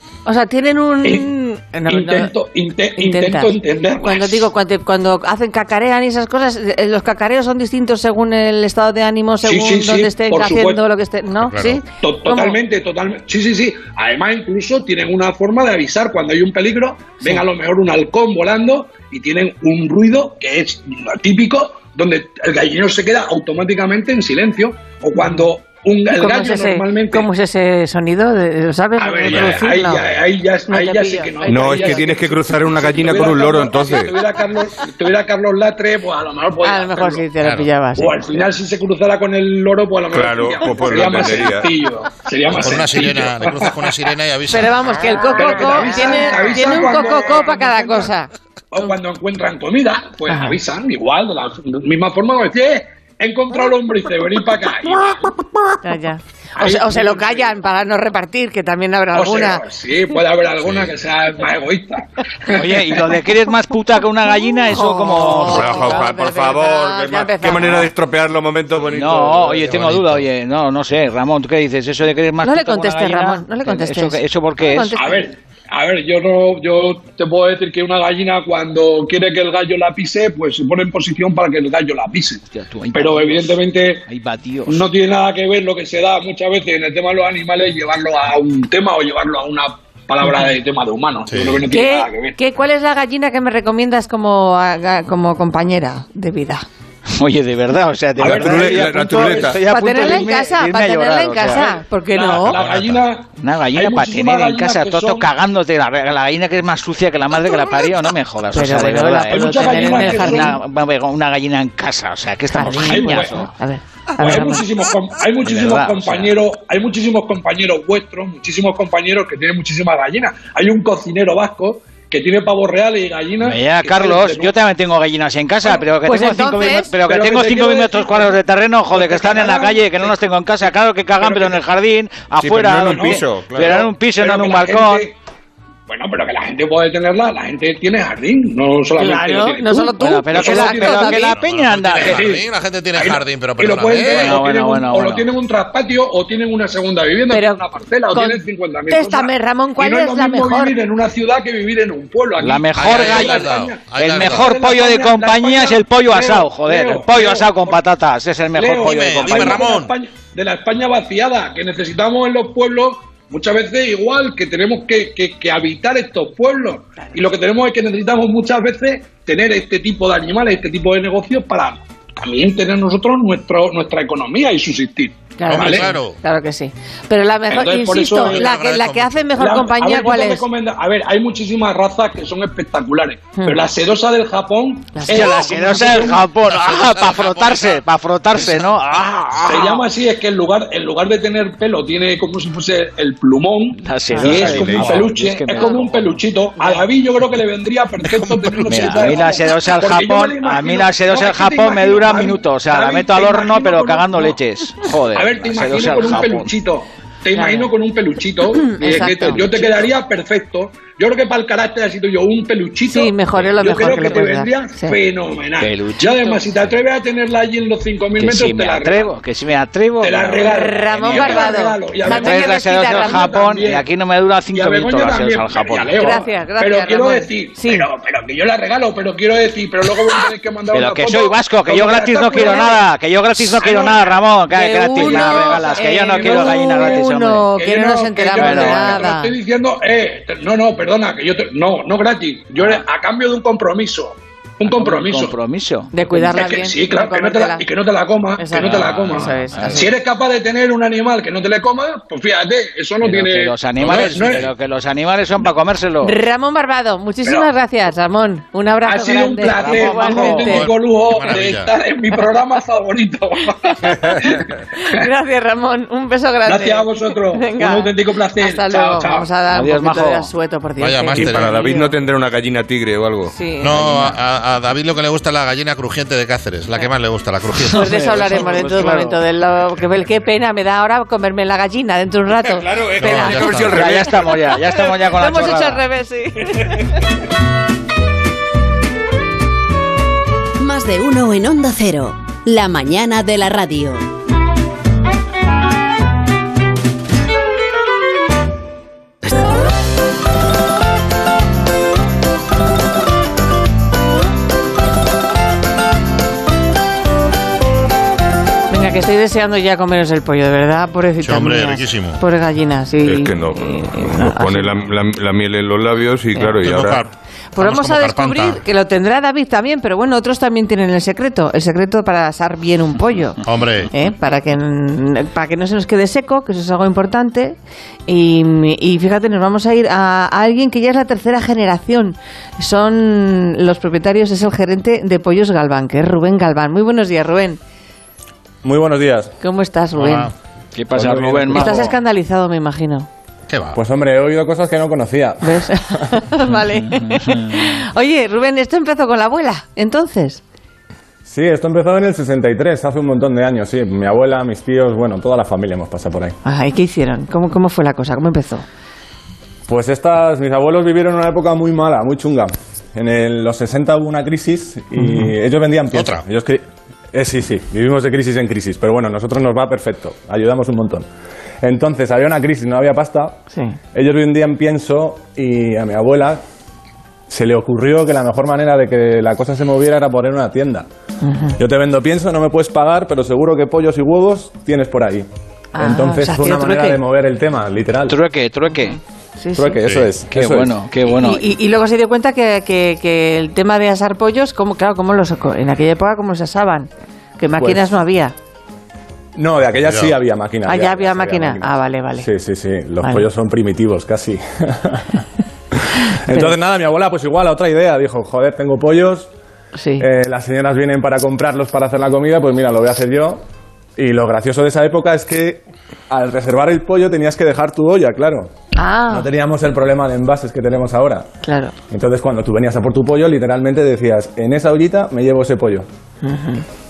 O sea, tienen un... In- No, no, Eh, intento, inte- intentas. intento entenderlas. Cuando digo, cuando, cuando hacen cacarean y esas cosas, eh, los cacareos son distintos según el estado de ánimo, Sí, según sí, sí, donde estén por haciendo supuesto. lo que estén, ¿no? Claro. ¿Sí? To- ¿Cómo? Totalmente, totalmente. Sí, sí, sí. Además, incluso tienen una forma de avisar cuando hay un peligro. Ven a lo mejor un halcón volando y tienen un ruido que es típico, donde el gallinero se queda automáticamente en silencio. O cuando un el ¿Cómo gallo es ese, normalmente. cómo es ese sonido? De- ¿Lo sabes? A ver, ya, reproducir? ahí, No. ya, eh, ahí ya- No ahí te ya sé pillo. que no. No, ahí es ya que sé tienes que cruzar una gallina tuviera con un loro, Carlos- entonces. Si tuviera Carlos, si tuviera Carlos Latre, pues a lo mejor podría Ah, A lo mejor hacerlo. sí te lo Claro. pillabas. sí. O al final, si se cruzara con el loro, pues a lo mejor Claro, sería- pues, pues, sería lo más entendería. sencillo. Sería más Con una sencillo. sirena, le cruzas con una sirena y avisa. Pero vamos, que el Pero que te cococo avisan, tiene, te avisan tiene un cuando- cococo para cuando cada encuentran- cosa. O cuando encuentran comida, pues Ajá. avisan igual, de la misma forma como decir, "Eh, he encontrado lombrices, venid para acá. Y- Ya, ya. O, Ahí- se, o se lo callan para no repartir, que también habrá o sea, alguna. pues, sí, puede haber alguna que sea más egoísta. Oye, y lo de que eres más puta que una gallina, eso Oh. como... Por favor, de por verdad, favor, ya qué ma- qué empezamos. manera de estropear los momentos bonitos. No, oye, tengo bonito. duda, oye, no, no sé, Ramón, ¿tú qué dices? Eso de que eres más No le puta que una contestes, gallina, Ramón, no le contestes. ¿Eso, eso por qué No es? le A ver, a ver, yo no, yo te puedo decir que una gallina cuando quiere que el gallo la pise, pues se pone en posición para que el gallo la pise. Hostia, tú, ahí Pero va Dios. evidentemente Ahí va, Dios. Pues No tiene nada que ver lo que se da muchas veces en el tema de los animales, llevarlo a un tema o llevarlo a una palabra de tema de humanos. Sí. Yo creo que no tiene nada que ¿Qué, ver. qué- ¿Cuál es la gallina que me recomiendas como, haga- como compañera de vida? Oye, de verdad, o sea, de A ver, verdad. la estoy a truleta, la punto- truleta. estoy a Para punto de tenerla en irme- casa, de irme para a llorar, tenerla en o sea. casa, ¿por qué La- no? La gallina, Una gallina hay para muchísimas tener en gallinas casa, que todo son- cagándote, la, la gallina que es más sucia que la madre que la parió, no me jodas, Pero o sea, de bueno, verdad, la ¿eh? Hay puedo muchas tener en gallinas el que Una- son- jardín. Una, una gallina en casa, o sea, que estamos Jardín. genias. bueno. A ver, a Pues ver, hay Ramón. muchísimos, com- hay muchísimos verdad, o sea. compañeros, hay muchísimos compañeros vuestros, muchísimos compañeros que tienen muchísimas gallinas. Hay un cocinero vasco que tiene pavos reales y gallinas. Mira, que Carlos, salen de- yo también tengo gallinas en casa, pero que pues tengo entonces- cinco, minu- pero que Pero tengo que te cinco quiero metros decir- cuadrados de terreno, joder, que que están en la cagan- calle, que no los tengo en casa. Claro que cagan, pero en el jardín, afuera, pero no en un ¿no? piso, claro. pero en un piso, no Pero en que un la balcón. gente- bueno, pero que la gente puede tenerla, la gente tiene jardín, no solamente. Claro, lo tienes no solo tú, Bueno, pero no que solo la, tienes pero tú. que la también. peña anda. Tiene que- jardín, la gente tiene jardín, pero eh. Y lo pueden tener, Ah, Bueno, o, bueno, tienen un, bueno, o bueno. lo tienen un traspatio o tienen una segunda vivienda, Pero o tienen una parcela o con- tienen 50.000 Téstame, cosas. Ramón, ¿cuál Y no es, es lo la mismo mejor? vivir en una ciudad que vivir en un pueblo. Aquí. La mejor Ahí, ahí, gallina. ahí, ahí, El ahí, mejor ahí. pollo de La España- compañía es el pollo Leo, asado, joder. Leo, El pollo Leo, asado con por- patatas es el mejor Leo, pollo de dime, compañía. dime, Ramón. De la, España, de la España vaciada, que necesitamos en los pueblos, muchas veces igual, que tenemos que, que- que habitar estos pueblos. Y lo que tenemos es que necesitamos muchas veces tener este tipo de animales, este tipo de negocios para también tener nosotros nuestro, nuestra economía y subsistir. Claro, Hombre, ¿vale? claro. claro que sí. Pero la mejor, Entonces, por insisto, eso- la que, la que hace mejor La- a compañía, ver, ¿cuál yo te es? recomiendo- a ver, hay muchísimas razas que son espectaculares, pero la sedosa del Japón Hmm. La es- Hostia, la sedosa del La Japón. sedosa Ah, del para Japón, frotarse, esa. para frotarse, ¿no? Ah, ah. se llama así, es que en lugar, en lugar de tener pelo, tiene como si fuese el plumón. La sedosa y es del como un Japón. peluche, Es es, que me- como un peluchito. A David yo creo que le vendría perfecto tenerlo Mira, siempre a mí de la fondo, sedosa al porque yo me Japón, lo imagino- a mí la no, sedosa al es que te Japón me imagino, dura David, minutos, o sea, la David, meto al te horno imagino pero con un- cagando no. leches. Joder. A ver, te la imagino sedosa con al un Japón. peluchito. Te Claro. imagino con un peluchito. y es que te- Exacto. yo te quedaría perfecto. Yo creo que para el carácter así tuyo, un peluchito. Sí, mejor es lo yo mejor creo que que, le te puedes dar, vendría sí. fenomenal. Peluchito. Y además, si te atreves a tenerla allí en los 5.000 Que metros, si te me la atrevo, que si me atrevo. Te la regalo. Ramón Yo te la Barbado. regalo. Y además- Tanto que Entonces la decida sedación al Ramón Japón también. y aquí no me dura Y a 5 minutos Begoña la también, sedación al Japón. y a Leo. Gracias, gracias, Pero quiero Ramón. decir, Sí. pero, pero que yo la regalo, pero quiero decir, pero luego voy a tener que mandar Pero una que foto soy vasco, que yo como la gratis estás no quiero cuidando. nada, que yo gratis no Ah, quiero no. nada, Ramón, que De gratis me la uno, regalas, que yo no en quiero gallinas gratis, uno. hombre. que no nos enteramos de no, nada. no estoy diciendo, eh, te- no, no, perdona, que yo te- no, no gratis. Yo era a cambio de un compromiso. Un compromiso. Compromiso. De cuidarla Es que bien. sí, claro, de que no te la, comértela. y que no te la comas, que Exacto. no te la comas. Eso es, así. si eres capaz de tener un animal que no te le coma, pues fíjate, eso no Pero tiene. que los animales, no es- no es- pero que los animales son para comérselos. Ramón Barbado, muchísimas Pero- gracias, Ramón. Un abrazo Ha sido un grande. placer, Ramón, un auténtico Ramón. lujo de Maravilla. estar en mi programa favorito. Gracias, Ramón. Un beso grande. Gracias a vosotros. Venga. Un auténtico placer. Hasta Chao, luego. chao. Vamos a dar Adiós, un poquito majo. de asueto, por cierto. Vaya Y máster. para para David no tendrá una gallina tigre o algo. ¿eh? Sí. No, a, a David lo que le gusta es la gallina crujiente de Cáceres, la que más le gusta, la crujiente. Pues de eso hablaremos Pues dentro de un claro. momento. De lo, que, qué pena me da ahora comerme la gallina dentro de un rato. Claro, es No, que ya tiene que haber está. sido al Ya, revés. ya estamos ya, ya estamos ya con Lo la hemos hecho chorrada. al revés, sí. Más de uno en Onda Cero. La mañana de la radio. Venga, que estoy deseando ya comeros el pollo, de verdad, pobrecita. Sí, hombre, mía. riquísimo. Pobre gallina, sí. Es que no, nos pone la, la- la miel en los labios y claro, y Tengo ahora... car- Pues estamos vamos a como descubrir Carpanta. que lo tendrá David también, pero bueno, otros también tienen el secreto, el secreto para asar bien un pollo. Hombre, ¿eh? Para, que, n- para que no se nos quede seco, que eso es algo importante. Y, y fíjate, nos vamos a ir a, a alguien que ya es la tercera generación. Son los propietarios, es el gerente de Pollos Galván, que es Rubén Galván. Muy buenos días, Rubén. Muy buenos días. ¿Cómo estás, Rubén? hola. ¿Qué pasa, Hola, bien. Rubén? Estás majo? escandalizado, me imagino. ¿Qué va? Pues hombre, he oído cosas que no conocía. ¿Ves? vale. Oye, Rubén, esto empezó con la abuela, entonces. Sí, esto empezó en el 63, hace un montón de años, sí. Mi abuela, mis tíos, bueno, toda la familia hemos pasado por ahí. Ajá, ¿y qué hicieron? ¿Cómo, ¿Cómo fue la cosa? ¿Cómo empezó? Pues estas, mis abuelos vivieron una época muy mala, muy chunga. En el- los 60 hubo una crisis y ellos vendían pienso. Otra. Ellos cre- eh, sí, sí, vivimos de crisis en crisis, pero bueno, nosotros nos va perfecto, ayudamos un montón. Entonces, había una crisis, no había pasta, Sí. Ellos vendían pienso y a mi abuela se le ocurrió que la mejor manera de que la cosa se moviera era poner una tienda. Yo te vendo pienso, no me puedes pagar, pero seguro que pollos y huevos tienes por ahí. Ah, Entonces o sea, fue una hacía manera trueque. de mover el tema, literal. Trueque, trueque. Sí, sí. Trueque, eso Sí, es. Qué eso es. bueno, qué bueno. Y, y- y luego se dio cuenta que, que- que el tema de asar pollos, ¿cómo, claro, ¿cómo los, en aquella época cómo se asaban? Pues, Que máquinas no había. No, de aquella sí Ya. había máquina. Ah, de ya aquella había sí máquina. máquinas. Ah, vale, vale. Sí, sí, sí. Los Vale. pollos son primitivos, casi. Entonces, nada, mi abuela, pues igual, a otra idea. Dijo, joder, tengo pollos, Sí. Eh, las señoras vienen para comprarlos para hacer la comida, pues mira, lo voy a hacer yo. Y lo gracioso de esa época es que al reservar el pollo tenías que dejar tu olla, claro. ah, No teníamos el problema de envases que tenemos ahora. claro. Entonces cuando tú venías a por tu pollo, literalmente decías, en esa ollita me llevo ese pollo. Y pues,